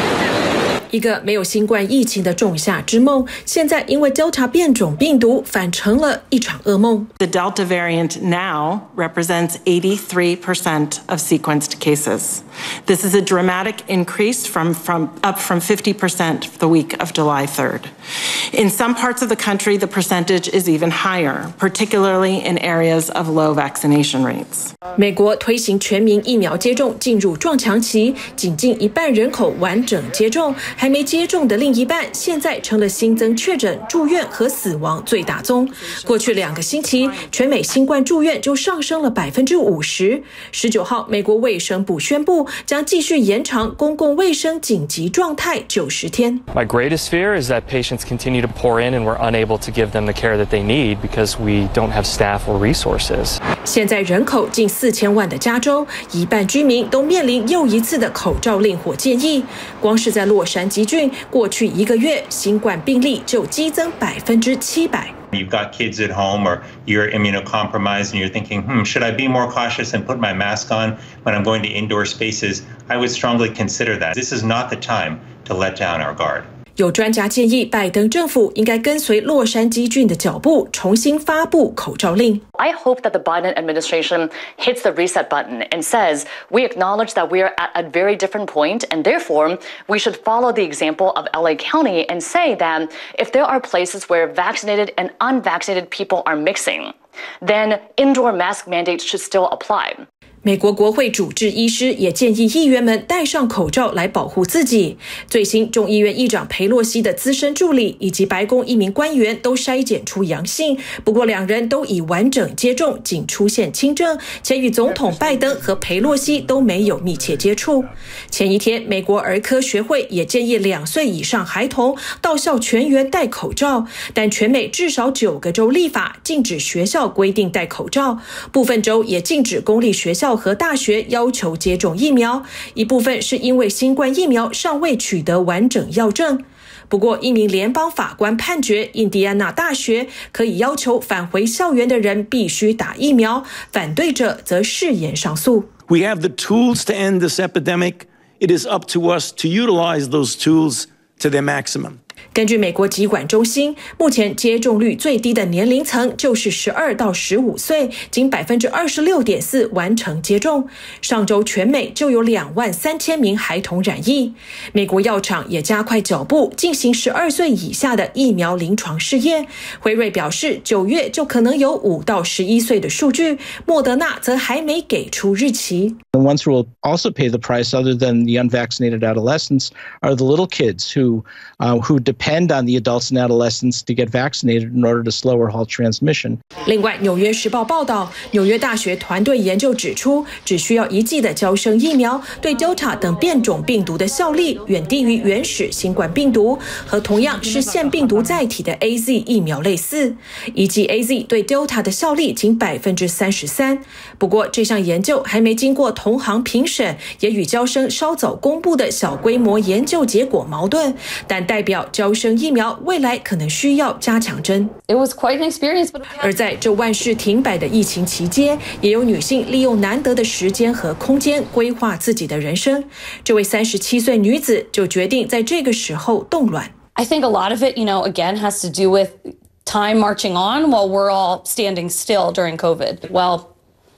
The Delta variant now represents 83% of sequenced cases. This is a dramatic increase from, from up from 50% the week of July 3rd. In some parts of the country, the percentage is even higher, particularly in areas of low vaccination rates. 美国推行全民疫苗接种进入撞墙期，仅近一半人口完整接种。还没接种的另一半，现在成了新增确诊、住院和死亡最大宗。过去两个星期，全美新冠住院就上升了百分之五十。十九号，美国卫生部宣布将继续延长公共卫生紧急状态九十天。My greatest fear is that patients continue to pour in and we're unable to give them the care that they need because we don't have staff or resources. 现在人口近四千万的加州，一半居民都面临又一次的口罩令或建议。光是在洛杉集郡过去一个月新冠病例就激增百分之七百。you've got kids at home or you're immunocompromised and you're thinking, hmm, should I be more cautious and put my mask on when I'm going to indoor spaces? I would strongly consider that. This is not the time to let down our guard. 有专家建议，拜登政府应该跟随洛杉矶郡的脚步，重新发布口罩令。I hope that the Biden administration hits the reset button and says we acknowledge that we are at a very different point, and therefore we should follow the example of LA County and say that if there are places where vaccinated and unvaccinated people are mixing, then indoor mask mandates should still apply. 美国国会主治医师也建议议员们戴上口罩来保护自己。最新，众议院议长佩洛西的资深助理以及白宫一名官员都筛检出阳性，不过两人都已完整接种，仅出现轻症，且与总统拜登和佩洛西都没有密切接触。前一天，美国儿科学会也建议两岁以上孩童到校全员戴口罩，但全美至少九个州立法禁止学校规定戴口罩，部分州也禁止公立学校。和大学要求接种疫苗，一部分是因为新冠疫苗尚未取得完整药证。不过，一名联邦法官判决，印第安纳大学可以要求返回校园的人必须打疫苗，反对者则誓言上诉。We have the tools to end this epidemic. It is up to us to utilize those tools to their maximum. 根据美国疾管中心，目前接种率最低的年龄层就是十二到十五岁，仅百分之二十六点四完成接种。上周全美就有两万三千名孩童染疫。美国药厂也加快脚步进行十二岁以下的疫苗临床试验。辉瑞表示，九月就可能有五到十一岁的数据。莫德纳则还没给出日期。The ones who will also pay the price, other than the unvaccinated adolescents, are the little kids who uh, who depend on the adults and adolescents to get vaccinated in order to slow or halt transmission. 另外，《纽约时报》报道，纽约大学团队研究指出，只需要一剂的胶生疫苗，对 Delta 等变种病毒的效力远低于原始新冠病毒和同样是腺病毒载体的 A Z 疫苗类似。一剂 A Z 对 Delta 的效力仅百分之三十三。不过，这项研究还没经过。同行评审，也与交生稍早公布的小规模研究结果矛盾，但代表交生疫苗未来可能需要加强针。It was quite an experience. 同行评审也与交生稍早公布的小规模研究结果矛盾，但代表交生疫苗未来可能需要加强针。而在这万事停摆的疫情期间，也有女性利用难得的时间和空间规划自己的人生。这位三十七岁女子就决定在这个时候动卵。I think a lot of it, you know, again has to do with time marching on while we're all standing still during COVID. Well.